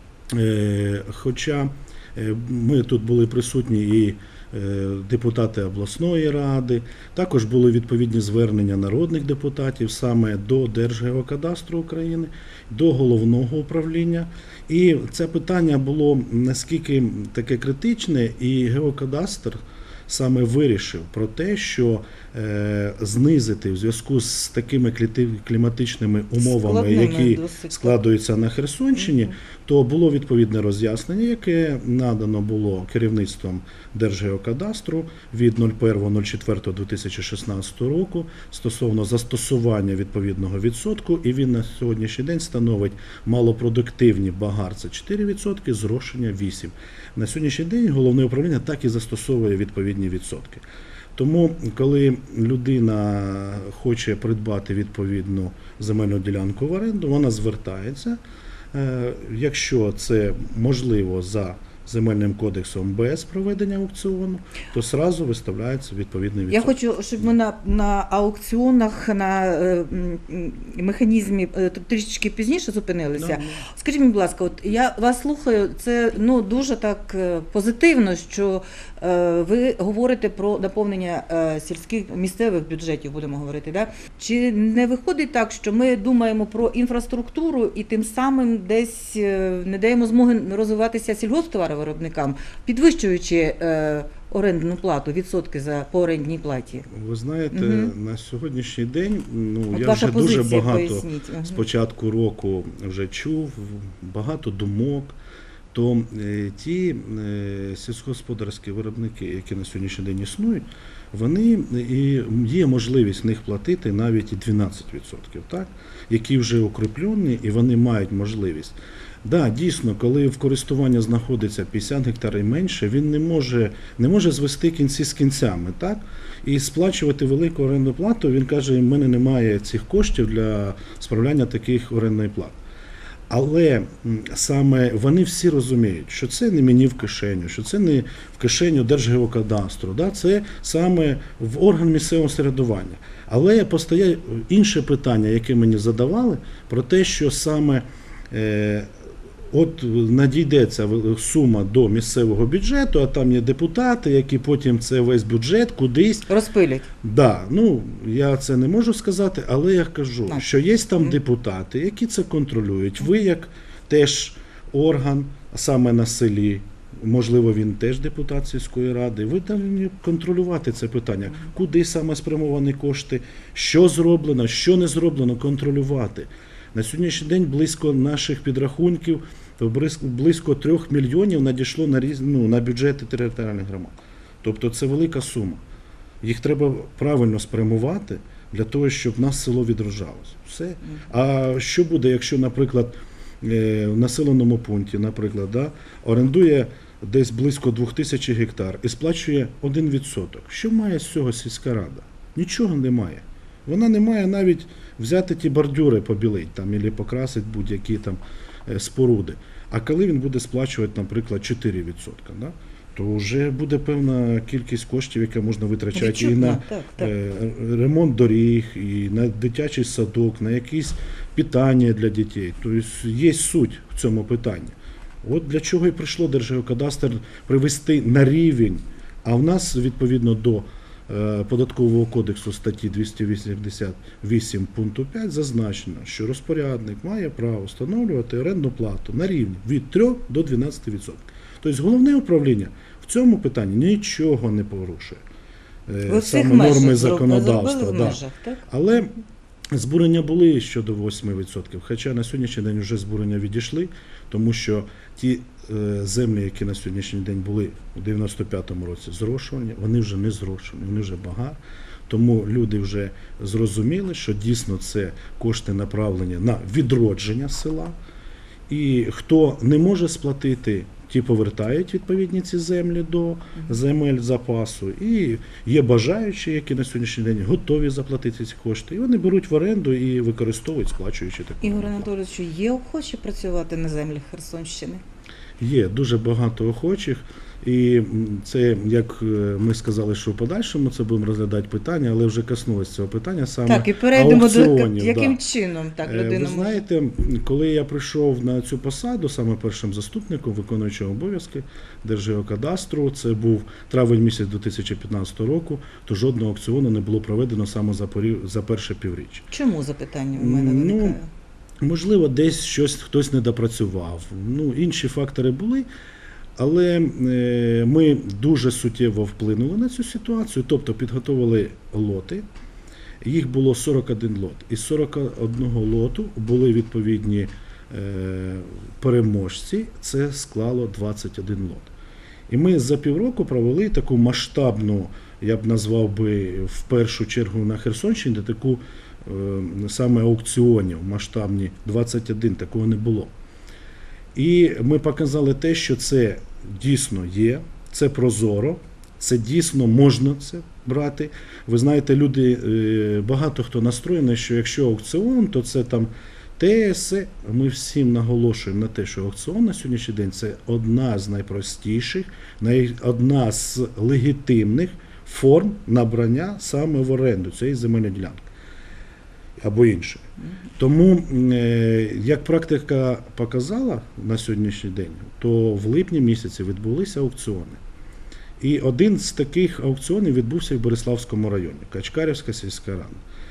е, хоча е, ми тут були присутні і е, депутати обласної ради, також були відповідні звернення народних депутатів саме до Держгеокадастру України, до головного управління. І це питання було наскільки таке критичне, і геокадастр саме вирішив про те, що знизити в зв'язку з такими кліматичними умовами, Складними які досить. складуються на Херсонщині, то було відповідне роз'яснення, яке надано було керівництвом Держгеокадастру від 01.04.2016 року стосовно застосування відповідного відсотку, і він на сьогоднішній день становить малопродуктивні багар це 4%, зрошення 8%. На сьогоднішній день головне управління так і застосовує відповідні відсотки. Тому, коли людина хоче придбати відповідну земельну ділянку в оренду, вона звертається. Е, Якщо це можливо за земельним кодексом без проведення аукціону, то сразу виставляється відповідний Я хочу, щоб ми на, на аукціонах на е, механізмі е, трішечки пізніше зупинилися. Да, Скажіть мені, будь ласка, от я вас слухаю, це ну дуже так е, позитивно, що е, ви говорите про наповнення е, сільських місцевих бюджетів, будемо говорити. Да? Чи не виходить так, що ми думаємо про інфраструктуру і тим самим десь е, не даємо змоги розвиватися сільгосптоваровиробникам, підвищуючи е, орендну плату, відсотки за по орендній платі? Ви знаєте, Мгм. на сьогоднішній день ну От я вже дуже багато. Мгм. з початку року вже чув, багато думок. То е, ті е, сільськогосподарські виробники, які на сьогоднішній день існують, вони і є можливість в них платити навіть і 12%, так? які вже укріплені і вони мають можливість. Да, дійсно, коли в користуванні знаходиться 50 гектарів менше, він не може, не може звести кінці з кінцями, так? І сплачувати велику орендну плату, він каже, в мене немає цих коштів для справляння таких орендної плати. Але саме вони всі розуміють, що це не мені в кишеню, що це не в кишеню Держгеокадастру, да? це саме в орган місцевого середування. Але постає інше питання, яке мені задавали, про те, що саме е, от надійдеться в- сума до місцевого бюджету, а там є депутати, які потім це весь бюджет кудись Розпилять. Да, ну я це не можу сказати, але я кажу, Так. що є там депутати, які це контролюють. Ви як теж орган, а саме на селі. Можливо, він теж депутат сільської ради. Ви повинні контролювати це питання, куди саме спрямовані кошти, що зроблено, що не зроблено, контролювати. На сьогоднішній день близько наших підрахунків, близько- трьох мільйонів надійшло на різ, ну, на бюджети територіальних громад. Тобто це велика сума. Їх треба правильно спрямувати для того, щоб нас село відроджалося. Все. А що буде, якщо, наприклад, е, в населеному пункті, наприклад, да, орендує десь близько 2000 гектар і сплачує 1%. Що має з цього сільська рада? Нічого немає. Вона не має навіть взяти ті бордюри побілить там, або покрасити будь-які там е, споруди. А коли він буде сплачувати, наприклад, 4%, да, то вже буде певна кількість коштів, яка можна витрачати і на так, так. е, ремонт доріг, і на дитячий садок, на якісь питання для дітей. Тобто є суть в цьому питанні. От для чого і прийшло Держгеокадастр привести на рівень, а в нас відповідно до податкового кодексу статті 288 пункту 5 зазначено, що розпорядник має право встановлювати орендну плату на рівні від 3 до 12%. Тобто головне управління в цьому питанні нічого не порушує. Е, Ви саме норми законодавства. да. межах, так? Але збурення були щодо 8%. Хоча на сьогоднішній день вже збурення відійшли, тому що ті е, землі, які на сьогоднішній день були у 95-му році зрошувані, вони вже не зрошені, вони вже багато. Тому люди вже зрозуміли, що дійсно це кошти направлені на відродження села. І хто не може сплатити, ті повертають відповідні ці землі до земель запасу. І є бажаючі, які на сьогоднішній день готові заплатити ці кошти. І вони беруть в оренду і використовують, сплачуючи таку. Ігор. Анатолійович, є охочі працювати на землях Херсонщини? Є дуже багато охочих. І це, як е, ми сказали, що в подальшому це будемо розглядати питання, але вже коснулося цього питання саме Так, і перейдемо до яким да. чином так Е, людина Ви знаєте, коли я прийшов на цю посаду, саме першим заступником, виконуючим обов'язки Держгеокадастру, це був травень місяць 2015 року, то жодного аукціону не було проведено саме за порів- за перше півріччя. Чому запитання в мене Ну, виникає? Можливо, десь щось хтось не допрацював. Ну, інші фактори були. Але е, ми дуже суттєво вплинули на цю ситуацію, тобто підготовили лоти. Їх було 41 лот. Із 41 лоту були відповідні е, переможці. Це склало 21 лот. І ми за півроку провели таку масштабну, я б назвав би в першу чергу на Херсонщині, таку саме аукціонів масштабні 21, такого не було. І ми показали те, що це дійсно є, це прозоро, це дійсно можна це брати. Ви знаєте, люди е, багато хто настроєний, що якщо аукціон, то це там ТС. Ми всім наголошуємо на те, що аукціон на сьогоднішній день це одна з найпростіших, одна з легітимних форм набрання саме в оренду цієї земельної ділянки або іншої. Тому, е, як практика показала на сьогоднішній день, то в липні місяці відбулися аукціони. І один з таких аукціонів відбувся в Бориславському районі, Качкарівська сільська рада.